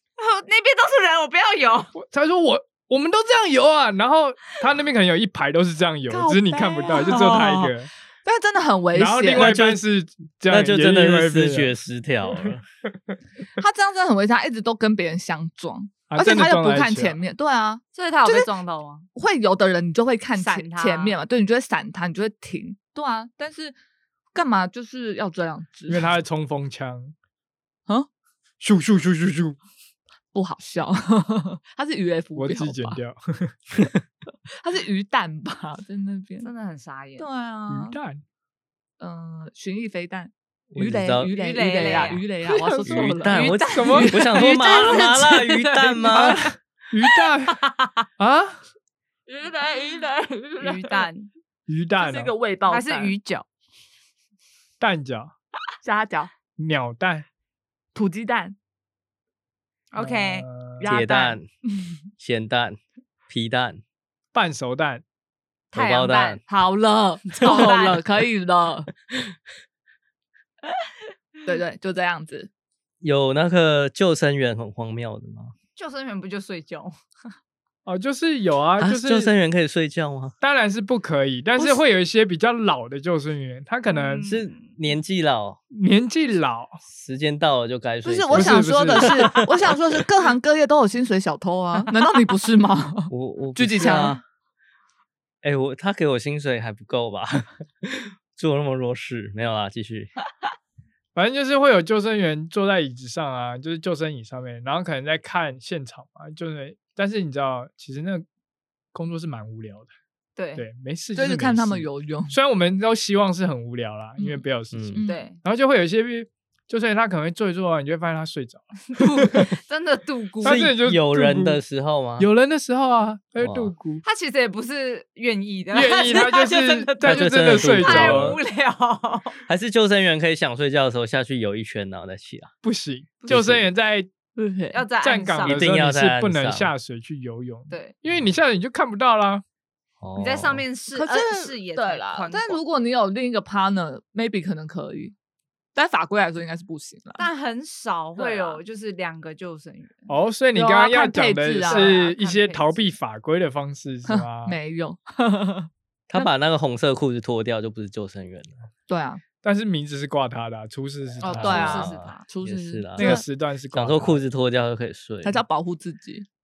那边都是人，我不要游。我他说我我们都这样游啊，然后他那边可能有一排都是这样游靠，只是你看不到，背啊就只有他一个。但是真的很危然后险另。外一那就半是这哦样，那就也真的另外是一边失觉失调了。他这样真的很危险，他一直都跟别人相撞，而啊且真的他又撞不在一看起啊前面。对啊， 所以他有就是被撞到 吗？会游的人，你就会看闪前他前面嘛，对，你就会闪他，你就会停。对啊，但是干嘛就是要这样子？因为他的冲锋枪，啊，咻咻咻咻咻，不好笑， 他是鱼 F 我自己剪吧？ 掉他是鱼蛋吧，在那边。真的很傻眼对。啊鱼，蛋。嗯、巡弋飞弹，我鱼只雷知道，鱼雷，鱼雷雷啊，雷啊鱼雷啊，我要说错鱼了，蛋，鱼我蛋怎么？我想说鱼麻蛋是麻辣指鱼蛋吗？鱼蛋 啊，鱼雷，鱼雷，鱼， 蛋鱼这蛋是一啊个，味爆还弹，是鱼饺？蛋饺、虾饺、鸟蛋、土鸡蛋、 OK 呃鸭铁蛋蛋、咸蛋、皮蛋、半熟蛋、荷太阳包蛋蛋、好了，臭够蛋了，可以了。对对，就这样子。有那个救生员很荒谬的吗？救生员不就睡觉？ 哦，就是有啊，啊就是救生员可以睡觉吗？当然是不可以，但是会有一些比较老的救生员，他可能嗯是年纪老，年纪老，时间到了就该不睡是，觉。我想说的不是，我想说的是，各行各业都有薪水小偷啊，难道你不是吗？我我狙击枪。啊哎、我他给我薪水还不够吧？ 做那么多事没有啦，继续。反正就是会有救生员坐在椅子上啊，就是救生椅上面，然后可能在看现场嘛，就是但是你知道，其实那个工作是蛮无聊的，对对，没 事就是是看没他们事，游泳，虽然我们都希望是很无聊啦，因为嗯不要有事情，嗯 对，然后就会有一些救生员他可能会坐一坐啊，你就会发现他睡着了，真的度 孤。他这里就有度人孤的时候吗？有人的时候啊，他就哇度 孤，他其实也不是愿意的，愿 意他他就是真的他就就真真的的度睡孤太着了无， 聊。还是救生员可以想睡觉的时候下去游一圈，然后再起来。不行，不救生行员在对不对？要在站岸岗上的一时定候要你在是岸不能上下水去游泳的，对，因为你下水你就看不到啦。你在上哦面视可呃是视野对才啦宽，但广如果你有另一个 partner，maybe 可能可以，但法规来说应该是不行啦。但很少对会啊有就是两个救生员。哦，所以你有刚啊刚要看讲配的置啊是一看些配逃置避法规的方 式是吗？没有，他把那个红色裤子脱掉，就不是救生员了。对啊，但是名字是挂他的啊，厨师是哦对他的啊厨师是他厨也师是啦。那个这时段是挂想说他裤的。子脱掉就可以睡，啊才叫保护自己。